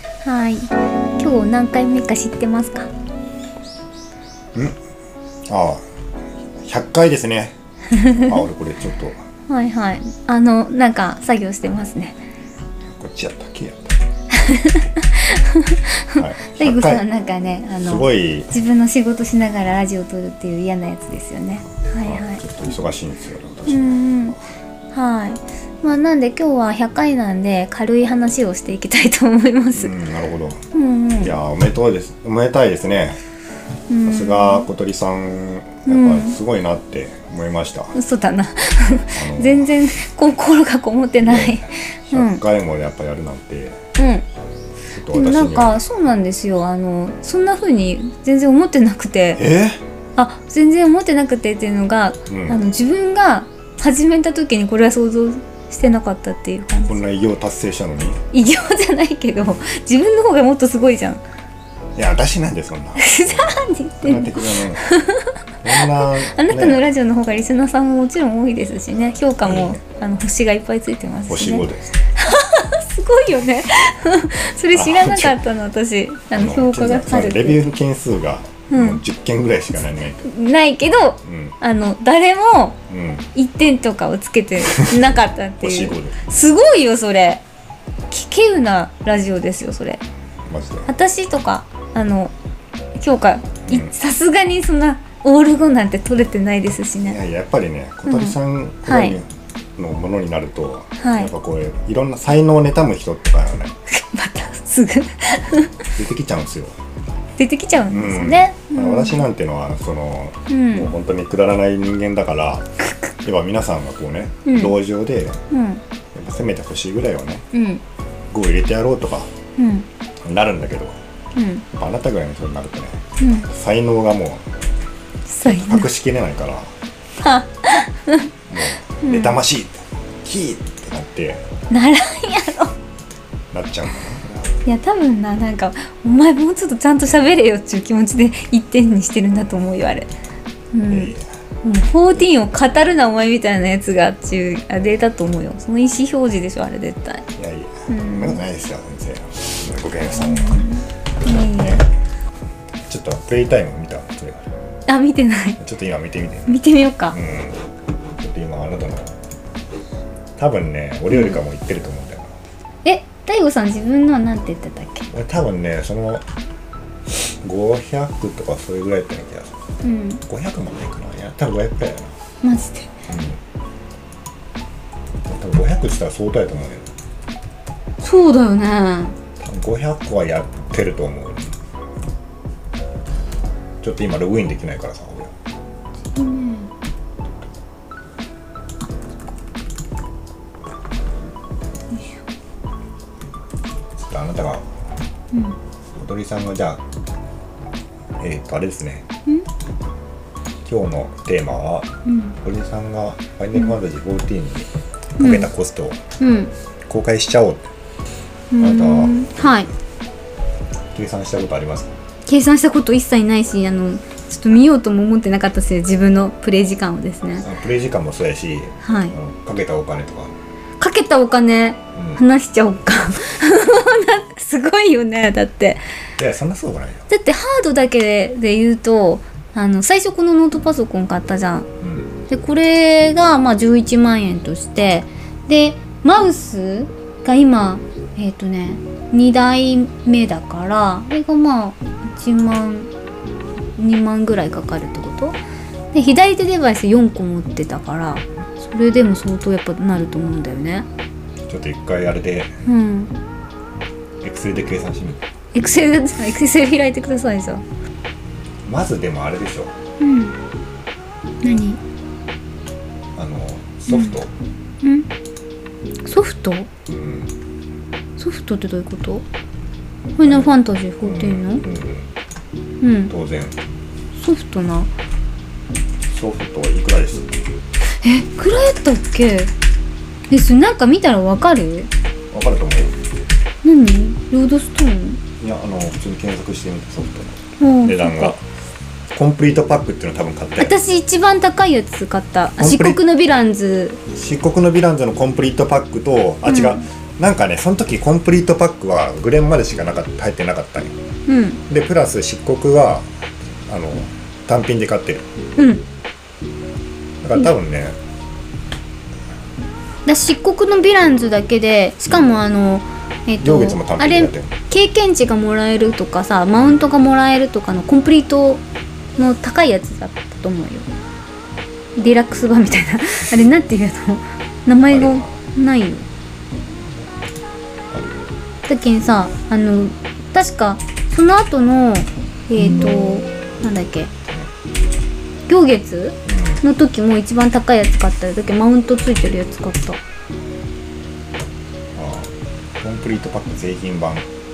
はい、今日何回目か知ってますか。ああ100回ですね あ俺これちょっとはいはい、あの、なんか作業してますね。こっちやったっけ やった、はい、大悟100さん回なんかね、あすの。ごい、自分の仕事しながらラジオ撮るっていう嫌なやつですよね。はいはいち。ょっと忙しいんですよ私、うんうん。はい。まあ、なんで今日は100回なんで、軽い話をしていきたいと思います。うんなるほどうんうんい。やーおめでとうですおめでたいですねうんさすが小鳥さんやっぱりすごいなって思いました、嘘だな。 あの全然心がこもってない。うん100回もやっぱやるなんてうん。ちょっとでも私になはんかそうなんですよあのそんな風に全然思ってなくてえあ全然思ってなくてっていうのが、うんあの自分が始めた時にこれは想像してなかったっていう感こんじな偉業達成したのに偉業じゃないけど 自分の方がもっとすごいじゃんいや私なんで そんな何言ってんの的 なのそあんななたのねラジオの方がリスナーさんももちろん多いですしね評価も、あの星がいっぱいついてますし星5ねですすごいよね それ知らなかったの私あの評価があるってレビュー件数がうんもう10件ぐらいしかないね、ないけどうんあの誰もうん、 1点とかをつけてなかったってい星う5ですすごいよそれ危険なラジオですよそれマジで私とかあの評価いうんさすがにそんなオール5なんて取れてないですしいねやいややっぱりね小鳥さんぐらいのものになると、はいやっぱこういろんな才能を妬む人とかがねまたすぐ 出てきちゃうんですよ、出てきちゃうんうですよんね、まあうん私なんてのはその、うんもう本当にくだらない人間だから やっぱ皆さんがこうね、うん同情でやっうんぱ攻めてほしいぐらいはねうん5入れてやろうとかうんなるんだけどやうんっぱあなたぐらいの人になるとねうん才能がもう才能隠しきれないからもう妬ましいキーってなってならんやろなっちゃうんだいや多分ななんかお前もうちょっとちゃんと喋れよっていう気持ちで1点にしてるんだと思うよあれうん、な、いやいやもう14を語るなお前みたいなやつがっていうあれだと思うよその意思表示でしょあれ絶対いやいや、うそんんなことないですよ先生ごめんなさいいやいやちょっとプレイタイム見たそれあ見てない ちょっと今見てみて見てみようかうんちょっと今あなたの多分ね俺よりかも言ってると思うんだよな、え大悟さん自分のは何て言ってたっけ俺多分ねその500とかそれぐらいやったような気がするうん500もないかないや多分500くらいだなマジで多分500って言ったら相当やと思うけどそうだよね500個はやってると思うちょっと今ログインできないからさ俺ちょっとあなたがうん小鳥さんがじゃあえっ、とあれですねん今日のテーマはうん小鳥さんが「ファイナルファンタジー14」にかけたコストをうん公開しちゃおうってうんなんはい計算したことありますか計算したこと一切ないしあのちょっと見ようとも思ってなかったですよ自分のプレイ時間をですねあのプレイ時間もそうやし、はいあのかけたお金とか、かけたお金うん、話しちゃおうか すごいよねだっていやそんなそうがないよ、だってハードだけで言うとあの最初このノートパソコン買ったじゃんうん、でこれがまあ11万円としてでマウスが今えっ、とね2台目だからこれがまあ1万2万ぐらいかかるってことで左手デバイス4個持ってたからそれでも相当やっぱなると思うんだよねちょっと一回あれでうんエクセルで計算してみるエクセルエクセル開いてくださいじゃんまずでもあれでしょうん何あのソフト、んソフトうんソフトってどういうことファイナルファンタジー14のうんうん当然ソフトなソフトいくらですえくらいやったっけえそれなんか見たらわかるわかると思うよ何ロードストーンいやあの普通に検索してみたソフトのああ値段そがっかコンプリートパックっていうの多分買ったよね私一番高いやつ買ったあコン漆プリ黒のヴィランズ漆黒のヴィランズのコンプリートパックとあうん違う、なんかねその時コンプリートパックはグレンまでしかなかった入ってなかったりうんでプラス漆黒はあの単品で買ってるうんだから多分ね、だ漆黒のヴィランズだけでしかもあのえっ、上月も単とあ品でれやってる経験値がもらえるとかさマウントがもらえるとかのコンプリートの高いやつだったと思うよデラックス版みたいな あれなんていうの名前がないよだけんさあの確かその後のえっ、となんだっけ行月の時も一番高いやつ買ったよだけどマウントついてるやつ買ったああコンプリートパック製品版